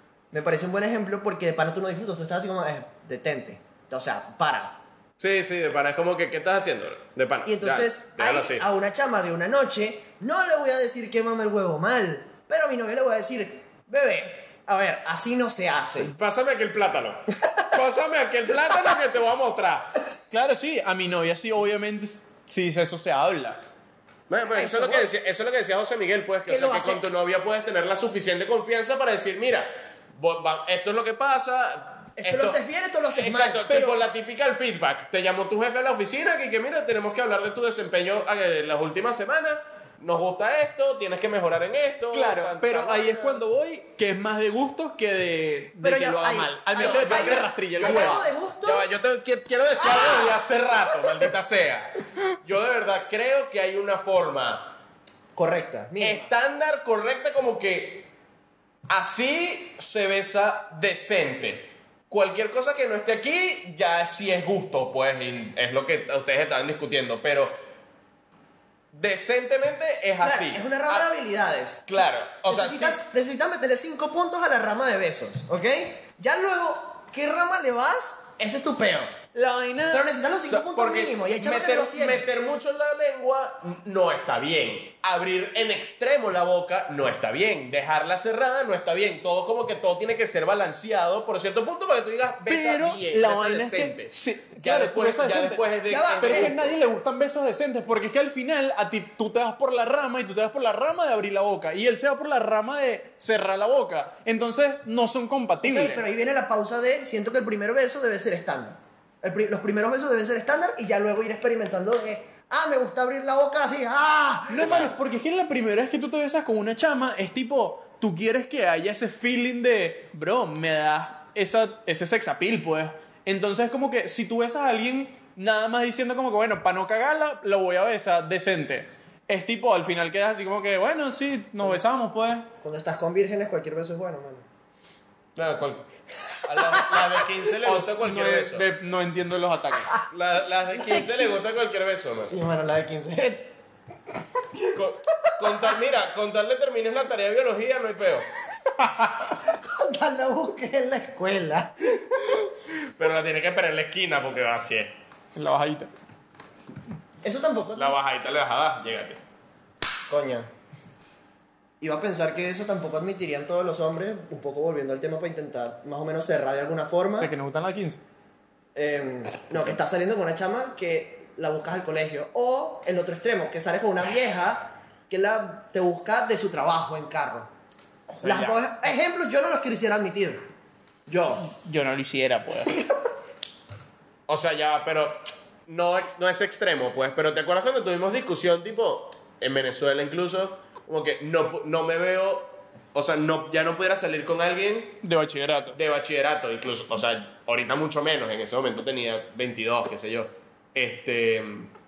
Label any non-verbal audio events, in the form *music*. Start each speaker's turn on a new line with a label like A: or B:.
A: me parece un buen ejemplo porque de pana tú no disfrutas, tú estás así como, eh, detente, o sea, para.
B: Sí, sí, de pana. Es como que, ¿qué estás haciendo? De pana.
A: Y entonces
B: ya, déjalo
A: ahí,
B: así.
A: a una chama de una noche no le voy a decir que mame el huevo mal, pero a mi novia le voy a decir, bebé, a ver, así no se hace.
B: Pásame aquel plátano. Pásame aquel plátano que te voy a mostrar.
C: Claro, sí, a mi novia sí, obviamente, sí, eso se habla.
B: Bueno, pues, eso,
A: Eso
B: es lo que
A: voy.
B: decía, eso es lo que decía José Miguel, pues, que,
A: Que
B: o sea,
A: lo
B: que
A: hace-
B: con tu novia puedes tener la suficiente confianza para decir, mira, vo- va- esto es lo que pasa.
A: Esto lo haces bien, esto lo haces mal,
B: Exacto, pero la típica el feedback. Te llamó tu jefe a la oficina que, que mira, tenemos que hablar de tu desempeño eh, en las últimas semanas. Nos gusta esto, tienes que mejorar en esto.
C: Claro,
B: tanta
C: pero ahí
B: vaina".
C: es cuando voy, que es más de gustos que de, de
A: Pero
C: que
A: ya,
C: lo haga
A: ahí,
C: mal. Al
A: ahí,
C: menos de
A: ahí,
C: que rastrille el
A: ahí,
C: huevo.
A: ahí, de gusto?
B: Ya va, yo te- qui- quiero decir algo desde hace rato, maldita sea. Yo de verdad creo que hay una forma
A: Correcta, mínima.
B: estándar correcta como que así se besa decente. Cualquier cosa que no esté aquí ya sí es gusto, pues, y es lo que ustedes estaban discutiendo, pero decentemente es
A: Claro,
B: así.
A: es una rama de
B: Ah,
A: habilidades.
B: Claro, o sea,
A: necesitas,
B: sí-
A: necesitas meterle 5 puntos a la rama de besos, ¿ok? Ya luego, ¿qué rama le vas? Ese es tu peo.
C: La vaina.
A: Pero necesitas los
B: o
A: 5
B: sea,
A: puntos
B: porque
A: mínimos y hay chamas que
B: meter,
A: no los tienen.
B: meter mucho en la lengua no está bien. Abrir en extremo la boca no está bien. Dejarla cerrada no está bien. Todo como que todo tiene que ser balanceado por cierto punto para que tú digas, besa
C: Pero
B: bien,
C: la
B: besa
C: vaina es que-
B: decente.
C: sí,
B: ya
C: claro, tú
B: después,
C: besas
B: ya
C: decente.
B: después es de...
A: Ya va,
B: es
C: Pero es
B: de-
C: que a nadie le gustan besos decentes, porque es que al final a ti tú te vas por la rama y tú te vas por la rama de abrir la boca y él se va por la rama de cerrar la boca. Entonces no son compatibles.
A: Ok, pero ahí viene la pausa de siento que el primer beso debe ser estándar. El pri- los primeros besos deben ser estándar y ya luego ir experimentando de, ah, me gusta abrir la boca así, ah.
C: No, mano, porque es que la primera vez que tú te besas con una chama es tipo, tú quieres que haya ese feeling de, bro, me das esa, ese sex appeal, pues. Entonces, como que si tú besas a alguien, nada más diciendo como que, bueno, para no cagarla, lo voy a besar decente. Es tipo, al final quedas así como que, bueno, sí, nos besamos, pues.
A: Cuando estás con vírgenes, cualquier beso es bueno, mano.
B: Claro, cual- a la, la de 15 le
C: O
B: gusta
C: sea,
B: cualquier
C: no,
B: beso.
C: de- no entiendo los ataques. *laughs*
B: La, la de 15 le gusta cualquier beso, man.
A: mano, la de *laughs* 15.
B: Con, con tal, mira, con tal le termines la tarea de biología no hay peo.
A: Cuando la busqué en la escuela.
B: Pero la tiene que esperar en la esquina porque va así es.
C: La bajadita.
A: Eso tampoco.
B: La bajadita le vas a dar, llégate.
A: Coño. Iba a pensar que eso tampoco admitirían todos los hombres, un poco volviendo al tema para intentar más o menos cerrar de alguna forma.
C: que nos gustan las 15.
A: Em, no, que estás saliendo con una chama que la buscas al colegio. O el otro extremo, que sales con una vieja que la, te busca de su trabajo en carro.
C: sea,
A: Las
C: ya.
A: dos ejemplos yo no los quisiera admitir. Yo.
C: Yo no lo hiciera, pues.
B: O sea, ya, pero no, es- no es extremo, pues. Pero ¿te acuerdas cuando tuvimos discusión, tipo, en Venezuela incluso? Como que no, pu- no me veo, o sea, no, ya no pudiera salir con alguien
C: De bachillerato.
B: de bachillerato, incluso. O sea, ahorita mucho menos, en ese momento tenía 22, qué sé yo. Este.